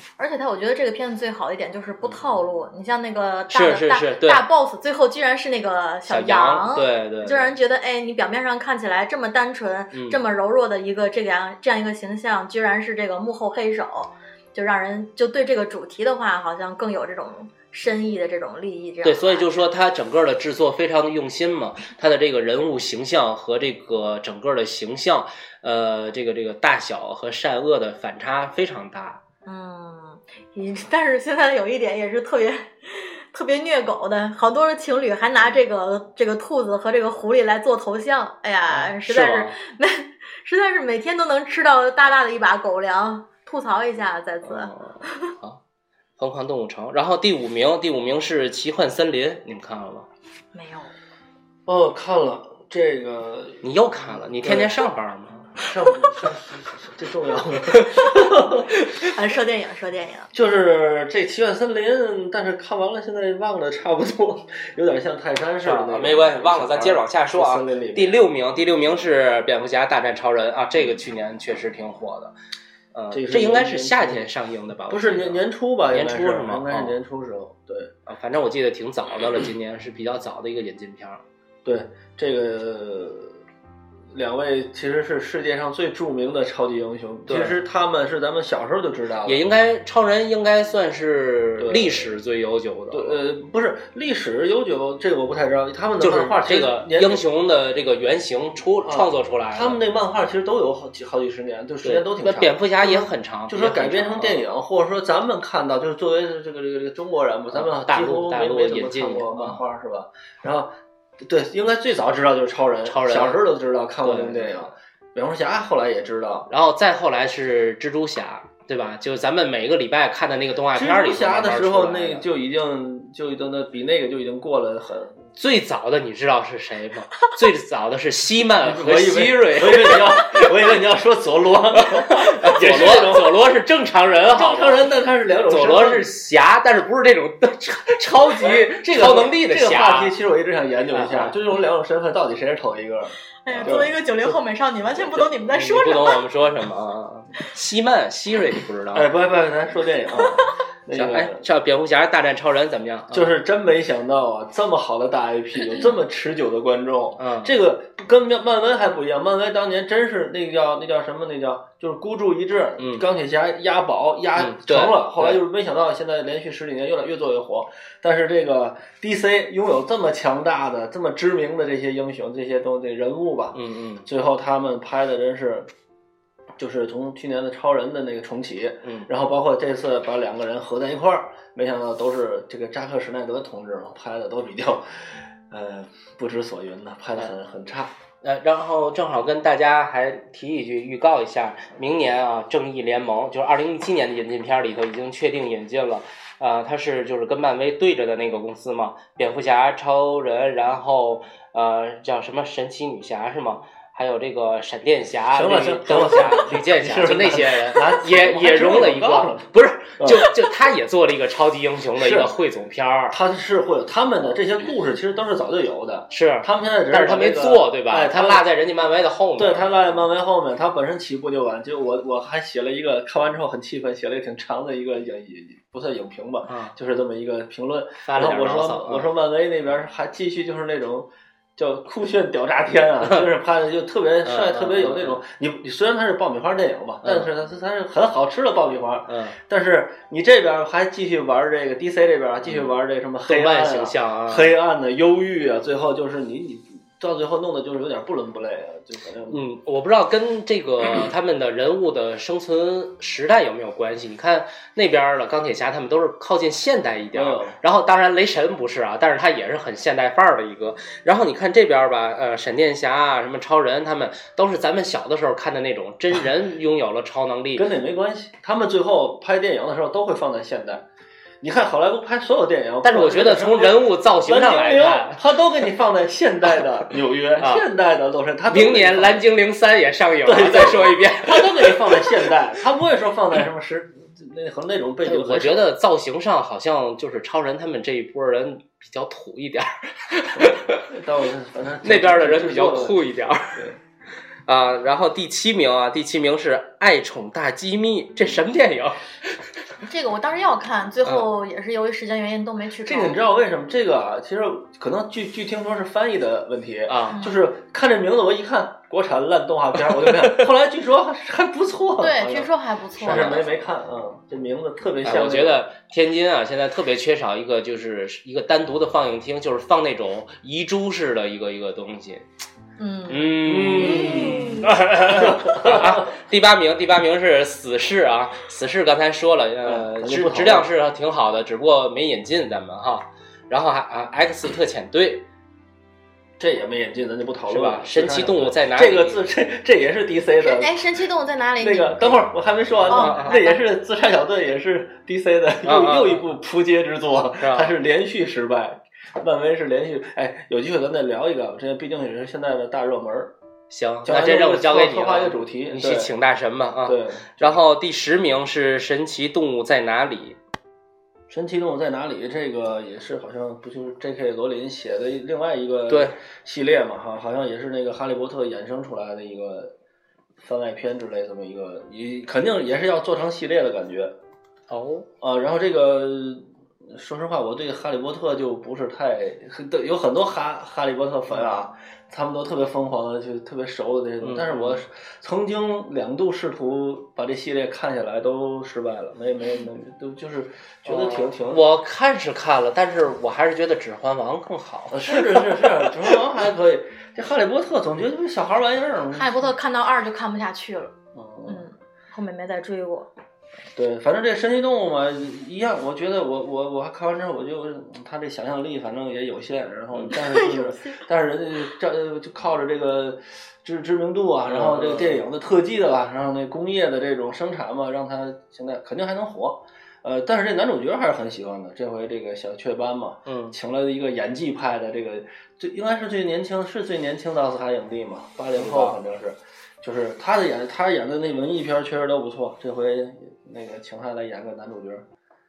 而且他，我觉得这个片子最好的一点就是不套路。你像那个大嗯是的是是对大大 boss，最后居然是那个小羊，对对，就让人觉得，哎，你表面上看起来这么单纯、嗯这么柔弱的一个这样这样一个形象，居然是这个幕后黑手，就让人就对这个主题的话，好像更有这种深意的这种利益。这样对，所以就是说它整个的制作非常的用心嘛，它的这个人物形象和这个整个的形象，呃，这个这个大小和善恶的反差非常大。嗯，你但是现在有一点也是特别特别虐狗的，好多情侣还拿这个这个兔子和这个狐狸来做头像，哎呀，实在啊是是吗那实在是每天都能吃到大大的一把狗粮。吐槽一下，在此、哦好，疯狂动物城，然后第五名，第五名是奇幻森林，你们看了吗？没有。 哦，看了这个你又看了？你天天上班吗？上这重要吗？ 啊，说电影，说电影。就是这《奇幻森林》，但是看完了，现在忘了差不多，有点像泰山似的那种。啊没关系，忘了，咱接着往下说啊森林里面。。第六名，第六名是蝙蝠侠大战超人啊，这个去年确实挺火的，呃，这是这应该是年初夏天上映的吧？我不是记得年年初吧？应该年初是吗应该哦是年初时候。对啊，反正我记得挺早的了，今年是比较早的一个引进片儿。对，这个两位其实是世界上最著名的超级英雄，其对实他们是咱们小时候就知道了，也应该超人应该算是对历史最悠久对的，呃不是历史悠久，这个我不太知道，他们的就是漫画这其实个年英雄的这个原型出啊创作出来的。他们那漫画其实都有好几好几十年，就时对间都挺那长。蝙蝠侠也很长，就说改编成电影。影，或者说咱们看到，就是作为这个这个这个中国人吧，咱们啊大几陆乎大没陆没怎么引进嗯看过一个漫画是吧？然后，对，应该最早知道就是超人，超人小时候都知道看过这对个电影，蝙蝠侠后来也知嗯道。然后再后来是蜘蛛侠，对吧？就咱们每个礼拜看的那个动画片蜘儿里蛛头慢侠慢出来的时候，那就已经就已经那比那个就已经过了很。最早的你知道是谁吗？最早的是西 曼我和以希为瑞我，以为你要， 我以为你要说佐 罗，呃佐也是这罗种佐罗是正常 人，好正吗常。人，但他是两种身佐份。罗是侠，但是不是这种超级这个超能力的这个话侠题，？其实我一直想研究一下，啊就这种两种身份到底谁是头一个？啊哎呀，对作为一个九零后美少女，完全不懂你们在说你什不么。懂我们说什么啊？西曼希瑞你不知道？哎，不不，咱说电影啊， 那行哎个，这蝙蝠侠大战超人怎么样？啊就是真没想到啊，这么好的大 IP，有这么持久的观众。嗯，这个跟漫漫威还不一样，漫威当年真是那个叫那叫什么？那叫就是孤注一掷，嗯钢铁侠押宝押嗯成对了，后来对就是没想到现在连续十几年越来越做越火。但是这个 DC 拥有这么强大的、这么知名的这些英雄、这些东西人物吧，嗯嗯最后他们拍的真是，就是从去年的超人的那个重启，嗯，然后包括这次把两个人合在一块儿，没想到都是这个扎克施耐德同志嘛拍的都比较，呃，不知所云的，拍的很很差。呃，然后正好跟大家还提一句，预告一下，明年啊，《正义联盟》就是二零一七年的引进片儿里头已经确定引进了，呃，它是就是跟漫威对着的那个公司嘛，蝙蝠侠、超人，然后呃叫什么神奇女侠是吗？还有这个闪电侠、行绿了行了灯侠、吕 剑是侠，不是就那些人拿拿也我还也知道融了有一告个了，不是就就他也做了一个超级英雄的一是个汇总片儿，他是会有他们的这些故事，其实都是早就有的。是，他们现在只但是他把没这个做对吧哎，？他们落在人家漫威的后面，对他落在漫威后面，他本身起步就晚。就我我还写了一个，看完之后很气愤，写了一个挺长的一个影影不算影评吧，嗯，就是这么一个评论。发了然点后我牢骚说啊我说漫威那边还继续就是那种叫酷炫屌炸天啊，就是拍的就特别帅，嗯嗯特别有那种你你虽然它是爆米花电影吧，但是它它它是很好吃的爆米花，嗯，但是你这边还继续玩这个 DC 这边啊继续玩这个什么黑嗯动暗漫啊形象啊，黑暗的忧郁啊，最后就是你你到最后弄的就是有点不伦不类啊，就反正嗯，我不知道跟这 个他们的人物的生存时代有没有关系。你看那边儿的钢铁侠，他们都是靠近现代一点儿。嗯然后当然雷神不是啊，但是他也是很现代范儿的一个。然后你看这边儿吧，呃，闪电侠啊，什么超人，他们都是咱们小的时候看的那种真 人拥有了超能力。跟那没关系。他们最后拍电影的时候都会放在现代。你看好莱坞拍所有电影，但是我觉得从人物造型上来看蓝精灵，，他都给你放在现代 的纽约、啊现代的洛杉矶，他都给你明年《放蓝精灵三》也上映了对。再说一遍，他都给你放在现代，他不会说放在什么时那和那种背景。我觉得造型上好像就是超人他们这一波人比较土一点儿。但我反正 那边的人比较。酷一点儿对。啊，然后第七名啊，第七名是《爱宠大机密》，这什么电影？这个我当时要看，最后也是由于时间原因都没去嗯这成。个你知道为什么？这个啊，其实可能据据听说是翻译的问题，啊，就是看这名字我一看国产烂动画片儿，我 就看。后来据说还不错，好对，像据说还不错。但是没没看啊，嗯这名字特别哎像。我觉得天津啊，现在特别缺少一个，就是一个单独的放映厅，就是放那种遗珠式的一个一个东西。嗯，嗯，嗯啊， 第八名，第八名是《死侍》啊，《死侍》刚才说了，呃，嗯质不讨论质量是挺好的，只不过没引进咱们哈。然后还啊，《X 特遣队这也没引进，咱就不讨》是论吧了。？神奇动物在哪里？这个字，这这也是 DC 神的。哎，神奇动物在哪里？那个，等会儿我还没说完哦呢。这也是《自杀小队》，也是 DC 的啊啊又又一部扑街之作，是吧啊它是连续失败。漫威是连续，哎，有机会咱再聊一聊，这毕竟也是现在的大热门儿。行，那这任务交给你策划一个了，主题，你对去请大神吧啊。对，然后第十名是《神奇动物在哪里神奇动物在哪里？这个也是好像不就是 J.K. 罗琳写的另外一个对系列嘛，哈，好像也是那个哈利波特衍生出来的一个番外篇之类这么一个，也肯定也是要做成系列的感觉。》。哦，啊，然后这个说实话，我对哈利波特就不是太很对有很多哈哈利波特粉啊，他们都特别疯狂的，就特别熟的那种。嗯但是我曾经两度试图把这系列看下来，都失败了，没没没，都就是觉得挺挺。哦我看是看了，但是我还是觉得《指环王》更好。呃是是是，《指环王》还可以，这《哈利波特》总觉得就是小孩玩意儿。哈利波特看到二就看不下去了，嗯，嗯，后面没再追过。对，反正这神奇动物嘛，一样，我觉得我我我看完之后，我就嗯他这想象力反正也有限，然嗯后但是就是但是人家就这就靠着这个知知名度啊，然后这个电影的特技的吧，然后那工业的这种生产嘛，让他现在肯定还能火。呃，但是这男主角还是很喜欢的，这回这个小雀斑嘛，嗯，请了一个演技派的这个最应该是最年轻，是最年轻的奥斯卡影帝嘛，八零后反正是，就是他的演他演的那文艺片儿确实都不错，这回那个请他来演个男主角，